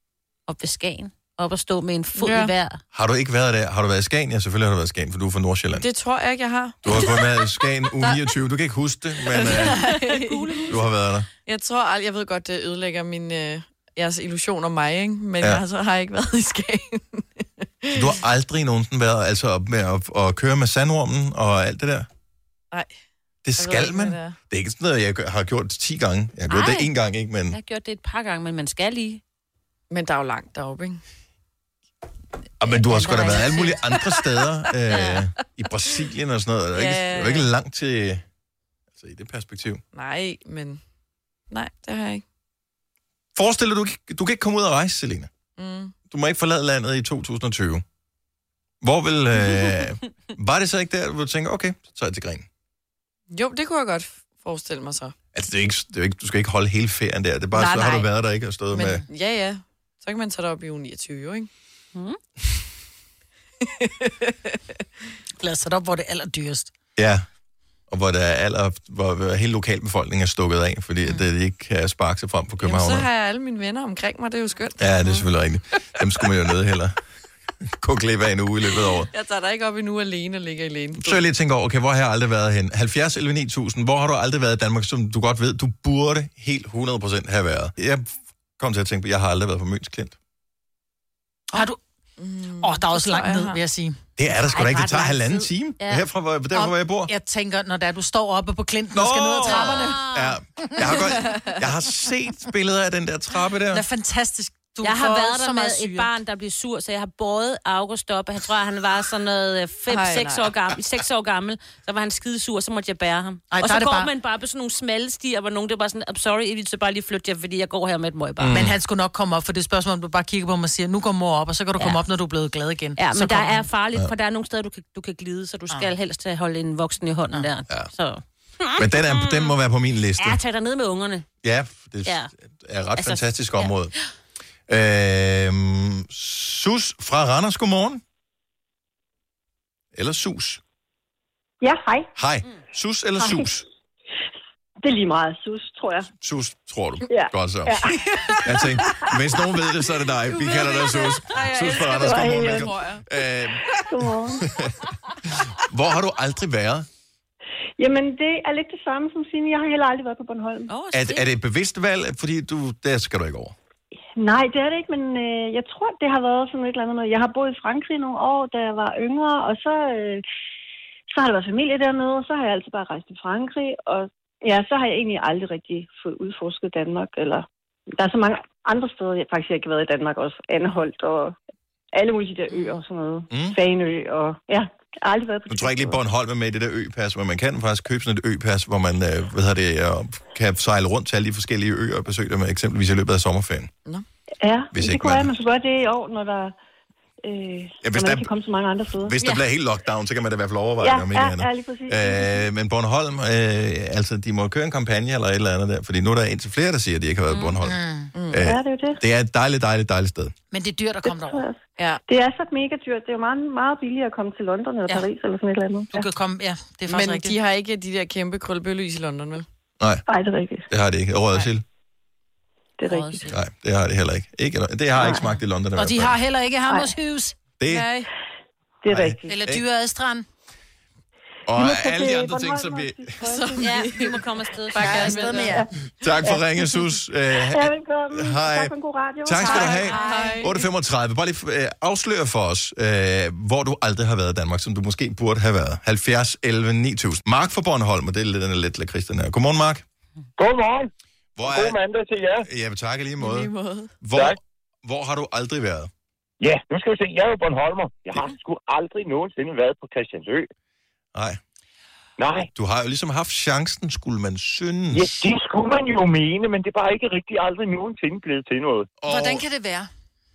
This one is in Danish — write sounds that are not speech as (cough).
Op ved Skagen. Op og stå med en fod ja. Ja. i hver. Har du ikke været der? Har du været i Skagen? Ja, selvfølgelig har du været i Skagen, for du er fra Nordsjælland. Det... Det tror jeg ikke, (laughs) jeg har. Du har kun været i (laughs) Skagen u 29. Du kan ikke huske det, men øh, du har været der. jeg tror aldrig, jeg ved godt, det ødelægger min, øh, jeres illusion om mig, ikke? men Ja. ja. jeg så har jeg ikke været i Skagen. Du har aldrig nogensinde været altså op med at, at køre med sandormen og alt det der? Nej. Det Jeg ved skal ikke, man. hvad Det det er er. ikke sådan noget, jeg gør- har gjort 10 gange. Jeg har gjort Ej. det én gang, ikke? Men Jeg har gjort det et par gange, men man skal lige. Men der er jo langt deroppe, ikke? Og Ah, men du har Ja, sgu der da er været ikke alle mulige set. (laughs) andre steder, øh, i Brasilien og sådan noget. Det er jo ikke, Ja, ja, det er ja. jo ikke langt til, altså i det perspektiv. Nej, men... Nej, det har jeg ikke. Forestil dig, du, ikke- du kan ikke komme ud og rejse, Selina. Mm. Du må ikke forlade landet i 2020. Hvor vil... (laughs) Øh, var det så ikke der, hvor du tænker, okay, så tager jeg til Gren. Jo, det kunne jeg godt forestille mig så. Altså, det er ikke, det er ikke, du skal ikke holde hele ferien der. Det er bare, nej, Nej, så har nej. du været der ikke og stået Men men... med... ja, ja. Så kan man tage det op i uge 29, jo, ikke? Mm. Lad os sætte op, hvor det er allerdyrest. Ja, og hvor, der er aller, hvor, hvor hele lokalbefolkningen er stukket af, fordi mm. det ikke kan sparke sig frem på Jamen, København. så har jeg alle mine venner omkring mig, det er jo skønt. Ja, det er selvfølgelig rigtigt. Dem skulle man jo nødt heller gå glip af en uge i løbet af året. Jeg tager dig ikke op endnu alene og ligger alene. Så jeg lige tænker over, okay, hvor har jeg aldrig været hen? 70 11 9000, hvor har du aldrig været i Danmark, som du godt ved, du burde helt 100% have været? Jeg kom til at tænke på, jeg har aldrig været på Møns Klint. Har du... mm, Åh, oh, der er også langt ned, vil jeg sige. Det er der sgu da Ej, ret ikke, det tager lang halvanden tid. time Ja. ja. herfra, hvor, derfra, hvor jeg bor. Jeg tænker, når det er, du står oppe på klinten og skal ned ad trapperne. Ja. Jeg, har godt, jeg har set billeder af den der trappe Det er der. fantastisk. Du jeg har får været så der med meget syre. et barn, der blev sur, så jeg har båret August op. Jeg tror, han var sådan noget 5-6 Ej, nej. år, gammel, seks år gammel. Så var han skidesur, så måtte jeg bære ham. Ej, Ej, og der er så det går bare- bare... man bare på sådan nogle smalle stier, hvor nogen der bare sådan, I'm sorry, I vil så bare lige flytte jer, fordi jeg går her med et møgbarn. Mm. Men han skulle nok komme op, for det spørgsmål, om du bare kigger på mig og siger, nu går mor op, og så kan du komme Ja. op, når du er blevet glad igen. Ja, så men der kommer er han. farligt, Ja. for der er nogle steder, du kan, du kan glide, så du skal helst holde en voksen i hånden der. Så. Men den, er, den må være på min liste. Ja, tag dig ned med ungerne. Ja, det Ja. er et ret Altså, fantastisk område. Øhm, Sus fra Randers, godmorgen. Eller Sus. Ja, hej. Hej. Sus eller Hej. Sus? Det er lige meget sus, tror jeg. Sus, tror du. Ja. Godt så. Ja. Jeg tænkte, hvis nogen ved det, så er det dig. Vi kalder dig Sus. Sus fra Randers, godmorgen. velkommen. Øh, Godmorgen. (laughs) hvor har du aldrig været? Jamen, det er lidt det samme som Signe. Jeg har heller aldrig været på Bornholm. Oh, Er, er det et bevidst valg? Fordi du, der skal du ikke over. Nej, det er det ikke, men øh, jeg tror, det har været sådan et eller andet noget. Jeg har boet i Frankrig nogle år, da jeg var yngre, og så, øh, så har der været familie dernede, og så har jeg altid bare rejst til Frankrig, og ja, så har jeg egentlig aldrig rigtig fået udforsket Danmark, eller der er så mange andre steder, jeg faktisk ikke har været i Danmark også, Anholdt og alle mulige de der øer og sådan noget, mm. Faneø, og ja, jeg har aldrig været på Nu tror jeg ikke lige, Bornholm er med i det der ø-pas, men man kan faktisk købe sådan et ø-pas, hvor man øh, hvad hedder det, øh, kan sejle rundt til alle de forskellige øer og besøge dem, eksempelvis i løbet af sommerferien. Ja, Hvis hvis ikke det kunne man- være, at man skulle gøre det i år, når der, øh, ja, hvis når man der- ikke kan komme så mange andre steder. Hvis der ja. bliver helt lockdown, så kan man da i hvert fald overveje Ja, det, om ikke ja, andet. ja, lige præcis. Øh, men Bornholm, øh, altså de må køre en kampagne eller et eller andet der, fordi nu er der indtil flere, der siger, at de ikke har været på Bornholm. Mm. Øh, Ja, det er jo det. Det er et dejligt, dejligt, dejligt sted. Men det er dyrt at komme derover. Ja. Det er så mega dyrt. Det er jo meget, meget billigere at komme til London eller ja. Paris eller sådan et eller andet. Du kan komme, ja, det er faktisk Men rigtigt. de har ikke de der kæmpe krøllebøllys i London, vel? Nej, Nej, det er rigtigt. det har det ikke. Røget til? Det er rigtigt. Nej, det har det heller ikke. ikke det har jeg ikke smagt i London i Og hvert de fald. har heller ikke Hammershus. Det- Nej. Det er Nej. rigtigt. Eller Dyre Adstrand. Og alle de andre ting, som vi... Så, ja, vi må komme afsted. Bare gerne afsted med jer. Tak for ringe, Sus. Øh, Ja, velkommen. Hej. Tak for en god radio. Tak skal du have. Hej. 8.35. Bare lige øh, afslør for os, øh, hvor du aldrig har været i Danmark, som du måske burde have været. 70 11 9000. Mark fra Bornholm, og det er lidt, den er lidt lakrids, den her. Godmorgen, Mark. Godmorgen. Hvor er... God mandag til jer. Ja, tak i lige måde. måde. Hvor, hvor har du aldrig været? Ja, nu skal vi se. Jeg er jo Bornholmer. Jeg har sgu aldrig nogensinde været på Christiansø. Nej. Nej. Du har jo ligesom haft chancen, skulle man synes. Ja, det skulle man jo mene, men det er bare ikke rigtig aldrig nogensinde blevet til noget. Og Hvordan kan det være?